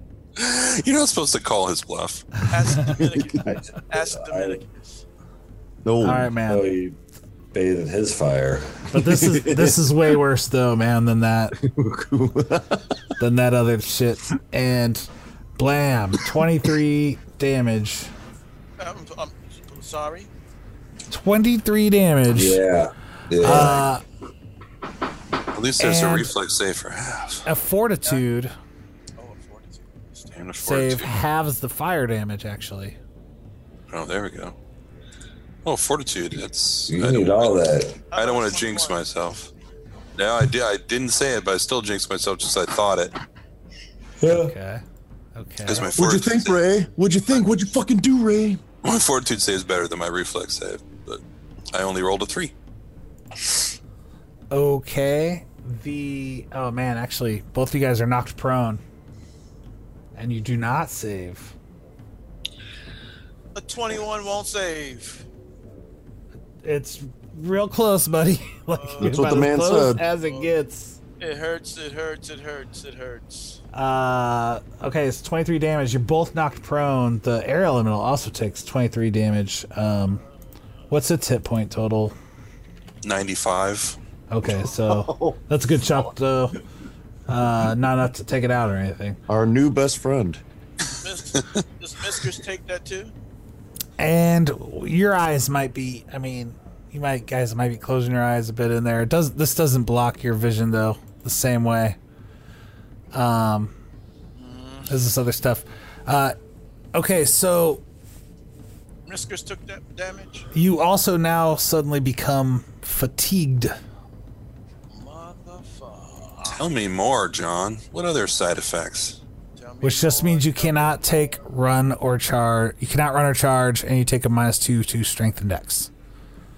You're not supposed to call his bluff. Ask Dominicus. Ask Dominicus. No. all right, man. Oh, he bathed in his fire. But this is this is way worse though, man, than that than that other shit. And blam, 23 damage. I'm, I'm sorry. 23 damage. Yeah. Yeah. Uh, At least there's a And- reflex save for half. a fortitude Oh, I'm 42. Damn, it's save 42. halves the fire damage, actually. Oh, there we go. Oh, fortitude. That's. you I need don't, all that. I don't want to jinx myself. No, I did. I didn't say it, but I still jinxed myself just I thought it. Okay. Okay. Because my What'd you fortitude, think, save, Ray? What'd you think? What'd you fucking do, Ray? my fortitude save is better than my reflex save, but I only rolled a three. Okay. The oh man, actually, both of you guys are knocked prone, and you do not save. A 21 won't save. It's real close, buddy. like That's about what the as man close said. As it gets. It hurts, it hurts, it hurts, it hurts. Uh, okay, it's 23 damage. You're both knocked prone. The air elemental also takes 23 damage. Um, what's its hit point total? 95. Okay, so that's a good chunk, though. Uh, not enough to take it out or anything. Our new best friend. Mis- Does Mistress take that too? and your eyes might be i mean you might guys might be closing your eyes a bit in there it does this doesn't block your vision though the same way um there's this other stuff uh okay so Mistress took that damage? you also now suddenly become fatigued Motherfucker. Tell me more, John. What other side effects? Tell me which just more. means you cannot take run or charge you cannot run or charge and you take a minus two to strength index